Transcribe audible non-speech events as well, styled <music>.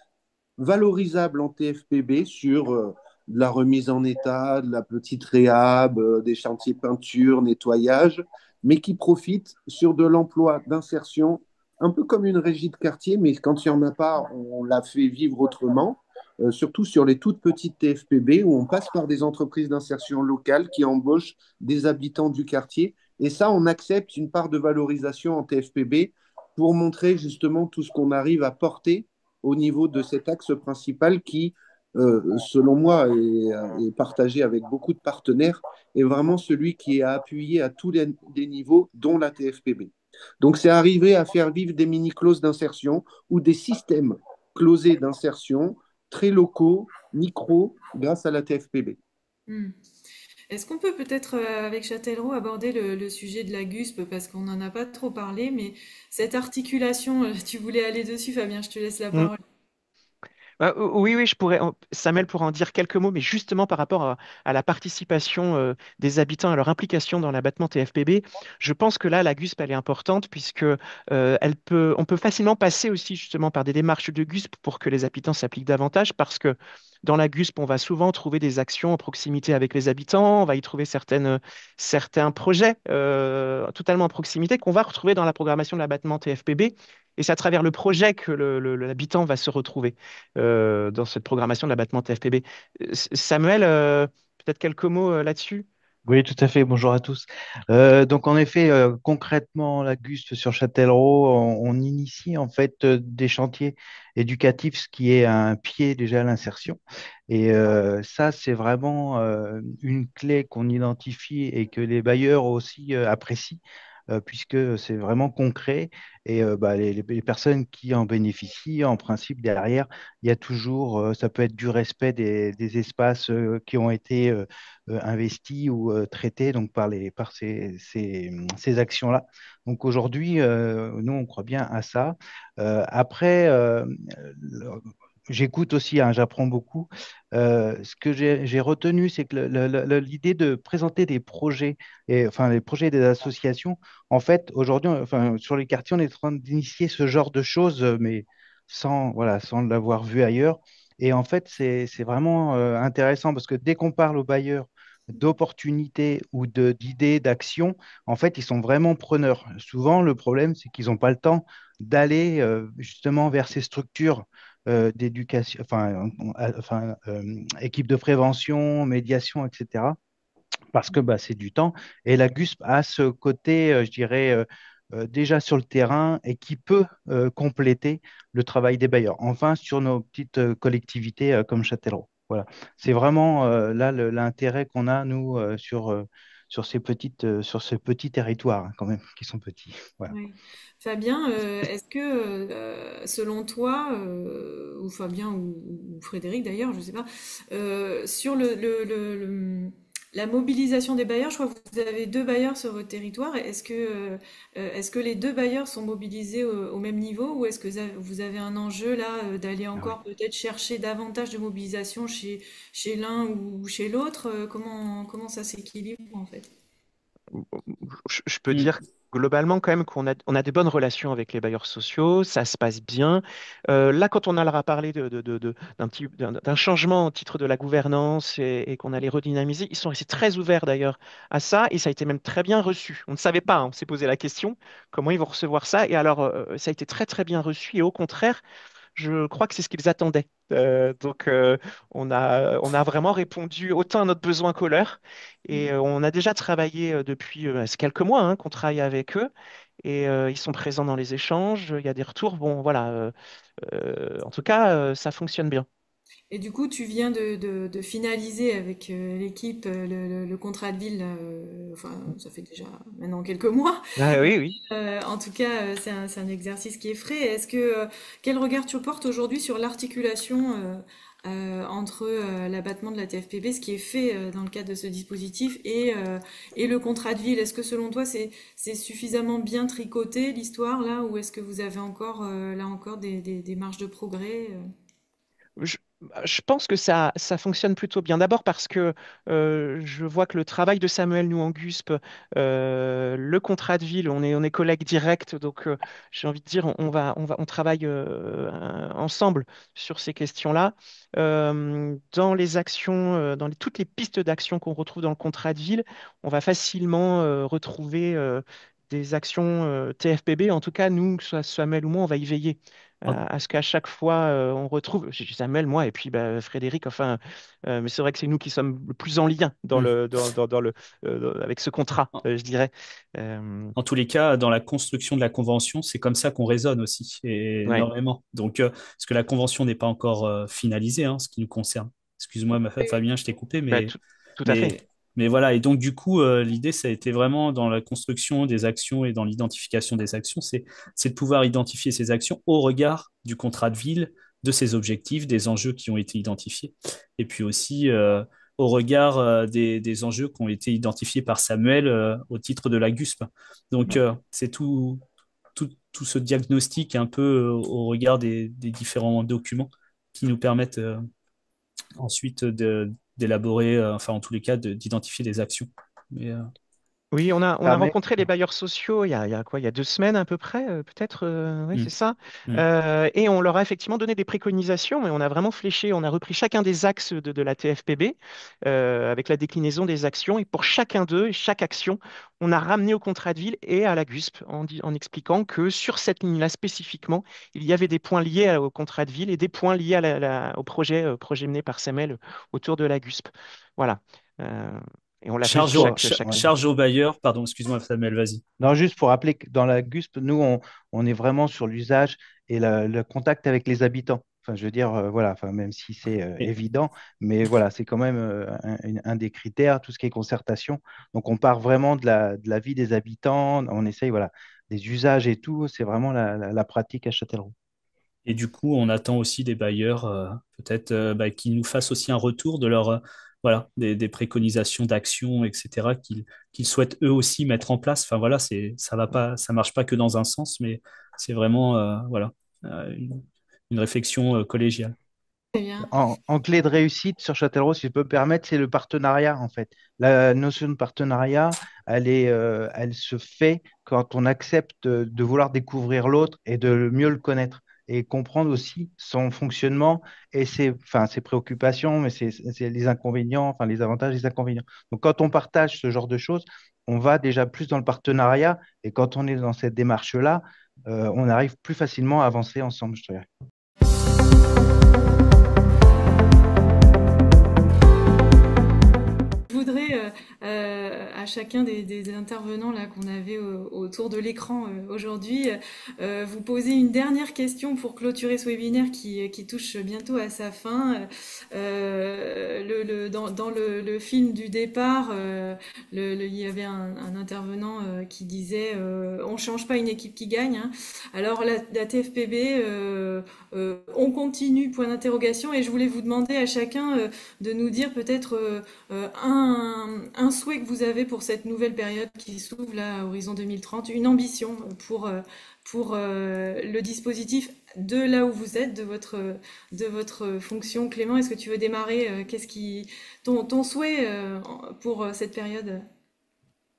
valorisable en TFPB sur euh, la remise en état, de la petite réhab, euh, des chantiers peinture, nettoyage, mais qui profite sur de l'emploi d'insertion, un peu comme une régie de quartier, mais quand il n'y en a pas, on la fait vivre autrement, euh, surtout sur les toutes petites TFPB où on passe par des entreprises d'insertion locales qui embauchent des habitants du quartier. Et ça, on accepte une part de valorisation en TFPB pour montrer justement tout ce qu'on arrive à porter au niveau de cet axe principal qui, euh, selon moi, est, partagé avec beaucoup de partenaires, est vraiment celui qui est appuyé à tous les, niveaux, dont la TFPB. Donc, c'est arriver à faire vivre des mini-clauses d'insertion ou des systèmes closés d'insertion très locaux, micro, grâce à la TFPB. Hmm. Est-ce qu'on peut peut-être, euh, avec Châtellerault, aborder le, sujet de la GUSP, parce qu'on n'en a pas trop parlé, mais cette articulation, euh, tu voulais aller dessus, Fabien, je te laisse la mm. parole. Euh, oui, oui, Samuel pourra en dire quelques mots, mais justement par rapport à, la participation euh, des habitants, à leur implication dans l'abattement TFPB, je pense que là, la GUSP, elle est importante puisque euh, peut, on peut facilement passer aussi justement par des démarches de GUSP pour que les habitants s'appliquent davantage parce que dans la GUSP, on va souvent trouver des actions en proximité avec les habitants, on va y trouver certains projets euh, totalement en proximité qu'on va retrouver dans la programmation de l'abattement TFPB. Et c'est à travers le projet que l'habitant va se retrouver euh, dans cette programmation de l'abattement TFPB. Samuel, euh, peut-être quelques mots euh, là-dessus? Oui, tout à fait. Bonjour à tous. Donc, en effet, concrètement, la GUST sur Châtellerault, on, initie en fait des chantiers éducatifs, ce qui est un pied déjà à l'insertion. Et ça, c'est vraiment une clé qu'on identifie et que les bailleurs aussi apprécient. Euh, puisque c'est vraiment concret et euh, bah, les, personnes qui en bénéficient, en principe, derrière, il y a toujours, euh, ça peut être du respect des, des espaces qui ont été investis ou traités donc par les, par ces, ces, ces actions-là. Donc aujourd'hui, nous, on croit bien à ça. Après, j'écoute aussi, hein, j'apprends beaucoup. Euh, ce que j'ai retenu, c'est que l'idée de présenter des projets, et, enfin les projets des associations, en fait, aujourd'hui, enfin, sur les quartiers, on est en train d'initier ce genre de choses, euh, mais sans, voilà, sans l'avoir vu ailleurs. Et en fait, c'est, vraiment euh, intéressant parce que dès qu'on parle aux bailleurs d'opportunités ou d'idées, d'actions, en fait, ils sont vraiment preneurs. Souvent, le problème, c'est qu'ils n'ont pas le temps d'aller justement vers ces structures euh, d'éducation, enfin, euh, équipe de prévention, médiation, etc. Parce que bah, c'est du temps. Et la GUSP a ce côté, euh, je dirais, déjà sur le terrain et qui peut compléter le travail des bailleurs. Enfin, sur nos petites collectivités comme Châtellerault. Voilà. C'est vraiment là l'intérêt qu'on a, nous, sur, sur ces petites, euh, sur ces petits territoires, hein, quand même, qui sont petits. <laughs> Voilà. Fabien, euh, est-ce que euh, selon toi, ou Fabien ou, Frédéric d'ailleurs, je ne sais pas, sur le- la mobilisation des bailleurs, je crois que vous avez deux bailleurs sur votre territoire. Est-ce que, euh, est-ce que les deux bailleurs sont mobilisés au, au même niveau ou est-ce que vous avez un enjeu là euh, d'aller Ah encore peut-être chercher davantage de mobilisation chez, chez l'un ou chez l'autre? Euh, Comment, comment ça s'équilibre en fait? Je peux Mm. dire globalement quand même qu'on a, on a des bonnes relations avec les bailleurs sociaux, ça se passe bien. Euh, là, quand on a parlé de, de- de- de- d'un petit, d'un, d'un changement au titre de la gouvernance et, et qu'on allait redynamiser, ils sont restés très ouverts d'ailleurs à ça et ça a été même très bien reçu. On ne savait pas, hein, on s'est posé la question comment ils vont recevoir ça et alors euh, ça a été très très bien reçu et au contraire, je crois que c'est ce qu'ils attendaient. Euh, donc, euh, on a, on a vraiment répondu autant à notre besoin qu'au leur. Et euh, on a déjà travaillé depuis quelques mois hein, qu'on travaille avec eux. Et ils sont présents dans les échanges. Il y a des retours. Bon, voilà. en tout cas, ça fonctionne bien. Et du coup, tu viens de, de- de finaliser avec euh, l'équipe euh, le, contrat de ville, euh, enfin, ça fait déjà maintenant quelques mois. Ah, oui, oui. En tout cas, c'est un, exercice qui est frais. Est-ce que, quel regard tu portes aujourd'hui sur l'articulation entre l'abattement de la TFPB, ce qui est fait dans le cadre de ce dispositif, et, et le contrat de ville? Est-ce que selon toi, c'est, c'est suffisamment bien tricoté l'histoire là, ou est-ce que vous avez encore, là encore, des, des, des marges de progrès? Je, je pense que ça, ça fonctionne plutôt bien. D'abord parce que euh, je vois que le travail de Samuel nous en GUSP, euh, le contrat de ville, on est, on est collègues directs, donc euh, j'ai envie de dire, on, va, on va, on travaille euh, ensemble sur ces questions-là. Dans les actions, dans toutes les pistes d'action qu'on retrouve dans le contrat de ville, on va facilement retrouver des actions euh, TFPB. En tout cas, nous, que ce soit Samuel ou moi, on va y veiller à, à ce qu'à chaque fois euh, on retrouve, j'ai dit Samuel, moi, et puis bah, Frédéric, enfin, euh, mais c'est vrai que c'est nous qui sommes le plus en lien dans Mm. le, dans, dans- dans le, euh, avec ce contrat, euh, je dirais. Euh, en tous les cas, dans la construction de la convention, c'est comme ça qu'on raisonne aussi, et ouais. énormément. Donc, euh, parce que la convention n'est pas encore euh, finalisée, hein, ce qui nous concerne. Excuse-moi, Fabien, je t'ai coupé, Bah, mais, tout, tout à fait. Mais, voilà. Et donc, du coup, euh, l'idée, ça a été vraiment dans la construction des actions et dans l'identification des actions, c'est, de pouvoir identifier ces actions au regard du contrat de ville, de ses objectifs, des enjeux qui ont été identifiés, et puis aussi euh, au regard euh, des, des enjeux qui ont été identifiés par Samuel au titre de la GUSP. Donc, c'est tout, tout, tout ce diagnostic un peu au regard des, des différents documents qui nous permettent ensuite d'élaborer, enfin en tous les cas, d'identifier des actions. Mais, oui, on a, on a rencontré les bailleurs sociaux il y a, il y a quoi, il y a deux semaines à peu près, euh, peut-être, euh, oui, Mm. c'est ça. Mm. Euh, et on leur a effectivement donné des préconisations et on a vraiment fléché, on a repris chacun des axes de, de la TFPB euh, avec la déclinaison des actions et pour chacun d'eux et chaque action, on a ramené au contrat de ville et à la GUSP en, di- en expliquant que sur cette ligne-là spécifiquement, il y avait des points liés à- au contrat de ville et des points liés à la- la- au projet, euh, projet mené par Semel autour de la GUSP. Voilà. Euh, et on l'a fait Charge au, chaque, cha- chaque... charge au bailleur, pardon, excuse-moi Samuel, vas-y. Non, juste pour rappeler que dans la GUSP, nous, on, on est vraiment sur l'usage et la- le contact avec les habitants. Enfin, je veux dire, euh, voilà, enfin, même si c'est euh, évident, mais voilà, c'est quand même euh, un, des critères, tout ce qui est concertation. Donc, on part vraiment de la, de la vie des habitants, on essaye, voilà, des usages et tout, c'est vraiment la, la- la pratique à Châtellerault. Et du coup, on attend aussi des bailleurs, euh, peut-être, euh, bah, qu'ils nous fassent aussi un retour de leur, euh, voilà, des, des préconisations d'action, etc., qu'ils souhaitent eux aussi mettre en place. Enfin voilà, c'est, ça va pas, ça marche pas que dans un sens, mais c'est vraiment, euh, voilà, euh, une, une réflexion euh, collégiale. Bien. En, en clé de réussite sur Châtellerault, si je peux me permettre, c'est le partenariat, en fait. La notion de partenariat, elle est, euh, elle se fait quand on accepte de vouloir découvrir l'autre et de mieux le connaître et comprendre aussi son fonctionnement et ses, enfin, ses préoccupations, mais c'est les inconvénients, enfin les avantages les inconvénients. Donc, quand on partage ce genre de choses, on va déjà plus dans le partenariat et quand on est dans cette démarche-là, euh, on arrive plus facilement à avancer ensemble, je dirais. À chacun des, intervenants là qu'on avait au- autour de l'écran euh, aujourd'hui euh, vous poser une dernière question pour clôturer ce webinaire qui, touche bientôt à sa fin. Euh, le, le- dans le, film du départ, il y avait un, intervenant qui disait on change pas une équipe qui gagne. hein. Alors la, TFPB, on continue point d'interrogation et je voulais vous demander à chacun de nous dire peut-être un, un souhait que vous avez pour cette nouvelle période qui s'ouvre là à horizon 2030, une ambition pour, euh, pour euh, le dispositif de là où vous êtes, de votre, de votre fonction. Clément, est-ce que tu veux démarrer euh, Qu'est-ce qui ton, ton souhait pour cette période?